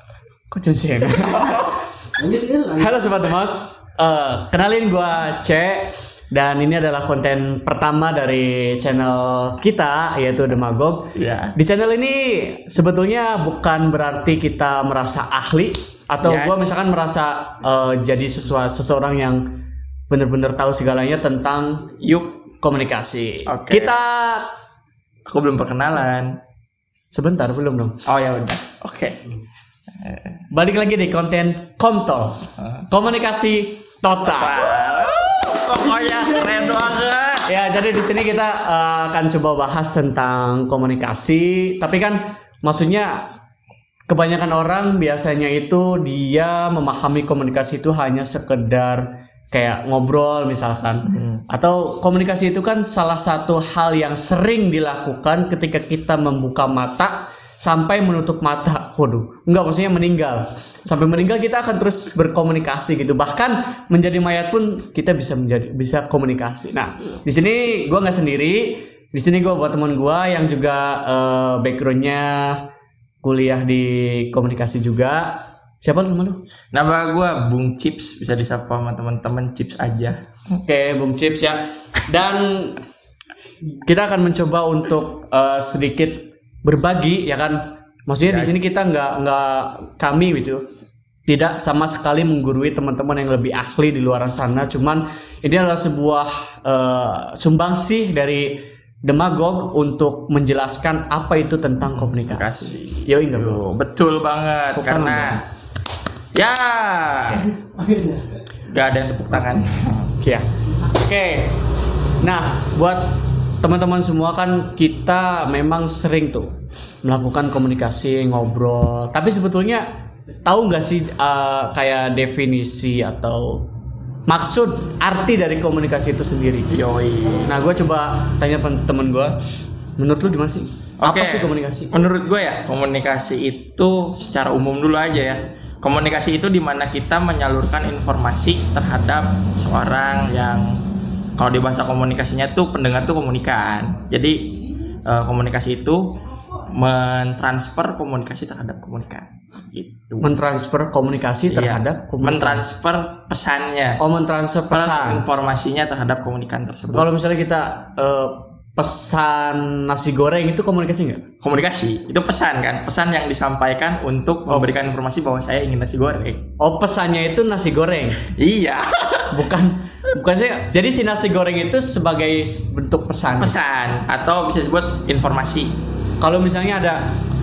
Kok John Cena? Nangis kan? nangis. Halo Sobat Demos. Eh, kenalin gua C dan ini adalah konten pertama dari channel kita yaitu Demagog. Ya. Di channel ini sebetulnya bukan berarti kita merasa ahli atau Ya. gua misalkan merasa eh, jadi sesua- seseorang yang benar-benar tahu segalanya tentang Yuk, komunikasi. Oke. Kita aku belum perkenalan. sebentar belum dong. Oh ya udah. Oke. Balik lagi di konten Komtol. Komunikasi total. Pokoknya Oh, ya, keren banget. Ya, jadi di sini kita eh, akan coba bahas tentang komunikasi, tapi kan maksudnya kebanyakan orang biasanya itu dia memahami komunikasi itu hanya sekedar kayak ngobrol misalkan. Atau komunikasi itu kan salah satu hal yang sering dilakukan ketika kita membuka mata sampai menutup mata. Waduh, enggak maksudnya meninggal. Sampai meninggal kita akan terus berkomunikasi gitu. Bahkan menjadi mayat pun kita bisa menjadi bisa komunikasi. Nah, di sini gua nggak sendiri. Di sini gua buat teman gua yang juga eh, backgroundnya kuliah di komunikasi juga. Siapa lu nama lu? Nama gua Bung Chips, bisa disapa sama teman-teman Chips aja. Oke, Bung Chips ya. Dan kita akan mencoba untuk eh, sedikit berbagi ya kan. Maksudnya di sini kita nggak nggak kami gitu tidak sama sekali menggurui teman-teman yang lebih ahli di luar sana. Cuman ini adalah sebuah eh, sumbangsih dari demagog untuk menjelaskan apa itu tentang komunikasi. Yo enggak, Bro? Yo, betul banget Tepuk karena tangan ya Akhirnya. gak ada yang tepuk tangan. Oke ya. Oke. Nah, buat teman-teman semua kan kita memang sering tuh melakukan komunikasi, ngobrol. Tapi sebetulnya tahu nggak sih eh, kayak definisi atau maksud arti dari komunikasi itu sendiri? Yoi. Nah, gue coba tanya pen- temen gue, menurut lu gimana sih? Apa Oke. sih komunikasi? Menurut gue ya, komunikasi itu secara umum dulu aja ya. Komunikasi itu dimana kita menyalurkan informasi terhadap seorang yang kalau di bahasa komunikasinya tuh pendengar tuh komunikan. Jadi eh, komunikasi itu mentransfer komunikasi terhadap komunikan. Gitu. Mentransfer komunikasi Iya. terhadap komunikasi. mentransfer pesannya, Oh, mentransfer pesan. Oh, informasinya terhadap komunikan tersebut. Kalau misalnya kita eh, pesan nasi goreng itu komunikasi nggak? Komunikasi itu pesan kan, pesan yang disampaikan untuk memberikan informasi bahwa saya ingin nasi goreng. Oh pesannya itu nasi goreng, Iya, bukan bukan saya. Jadi si nasi goreng itu sebagai bentuk pesan. pesan atau bisa disebut informasi Kalau misalnya ada